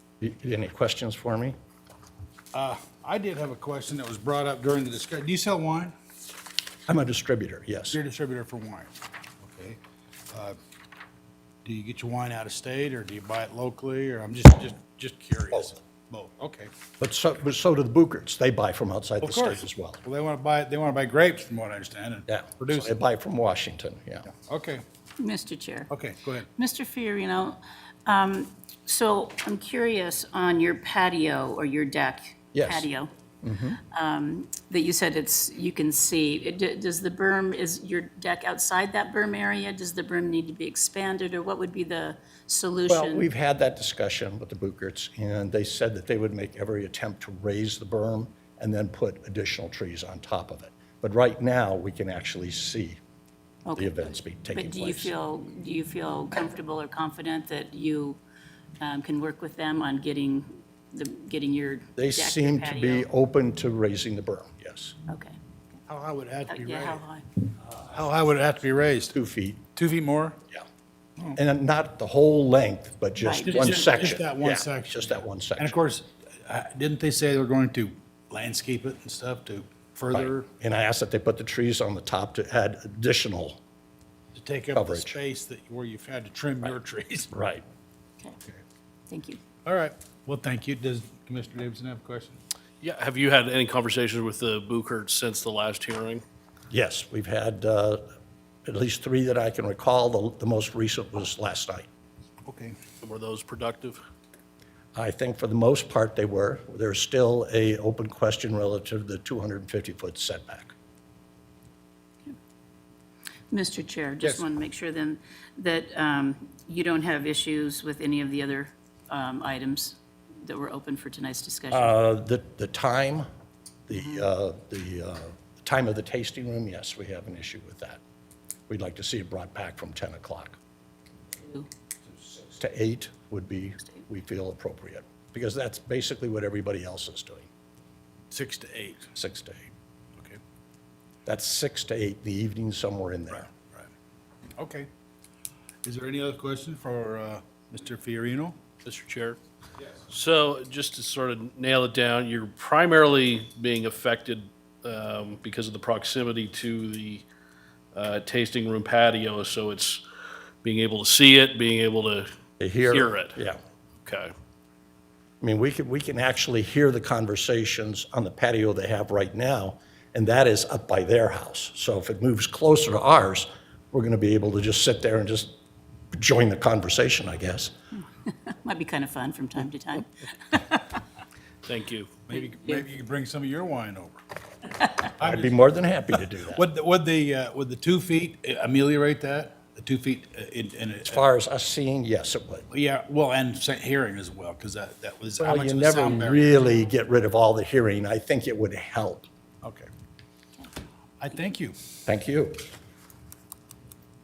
Y- Any questions for me? Uh, I did have a question that was brought up during the discussion. Do you sell wine? I'm a distributor, yes. You're a distributor for wine. Okay. Uh, Do you get your wine out of state or do you buy it locally? Or I'm just, just, just curious. Both. Both, okay. But so, but so do the Bookerts. They buy from outside the Of course. state as well. Well, they want to buy, they want to buy grapes from what I understand Yeah. and So produce They it. buy from Washington, yeah. Okay, Mr. Chair. okay, go ahead. Mr. Fiorino, um, so I'm curious on your patio or your deck. Yes. Mm-hmm. Patio. um, That you said it's, you can see, It- d- does the berm, is your deck outside that berm area? Does the berm need to be expanded, or what would be the solution? Well, we've had that discussion with the Bookerts, and they said that they would make every attempt to raise the berm and then put additional trees on top of it. But right now, we can actually see the Okay. events be taking But do you place. feel, do you feel comfortable or confident that you um, can work with them on getting, the getting your deck, They your seem to be patio? open to raising the berm, yes. Okay. How high would it have to be Yeah, raised? how high? How high would it have to be raised? Two feet, Two feet more? yeah. And not the whole length, but just Right. one Just- just section. that one Yeah, section. Just that one section. And of course, I- didn't they say they were going to landscape it and stuff to further, And I asked that they put the trees on the top to add additional, to take up the Coverage. space that, where you've had to trim your trees? right. Okay, thank you. All right, well, thank you. Does Commissioner Davidson have a question? Yeah, have you had any conversations with the Bucherts since the last hearing? Yes, we've had uh, at least three that I can recall. The- The most recent was last night. Okay. Were those productive? I think for the most part, they were. There's still a open question relative to the 250-foot setback. Mr. Chair, Yes. just want to make sure then that um, you don't have issues with any of the other um, items that were open for tonight's discussion? Uh, The the time, the uh, the uh, time of the tasting room, yes, we have an issue with that. We'd like to see it brought back from 10 o'clock. To 8 would be, we feel appropriate, because that's basically what everybody else is doing, Six to eight, 6 to 8. okay, That's six to eight in the evening, somewhere in there. right. Okay. Is there any other question for uh, Mr. Fiorino? Mr. Chair? Yes. So just to sort of nail it down, you're primarily being affected um, because of the proximity to the uh, tasting room patio, so it's being able to see it, being able to To hear it. Yeah. Okay, I mean, we can, we can actually hear the conversations on the patio they have right now, and that is up by their house. So if it moves closer to ours, we're going to be able to just sit there and just join the conversation, I guess. Might be kind of fun from time to time. thank you. Maybe, maybe you could bring some of your wine over. I'd be more than happy to do that. Would, the- would the, uh, would the two feet ameliorate that? The two feet uh, in, in a- As far as us seeing, yes, it would. yeah, well, and sa- hearing as well, because that, that was, how Well, much you of a never sound barrier? really get rid of all the hearing. I think it would help. Okay. I thank you. Thank you.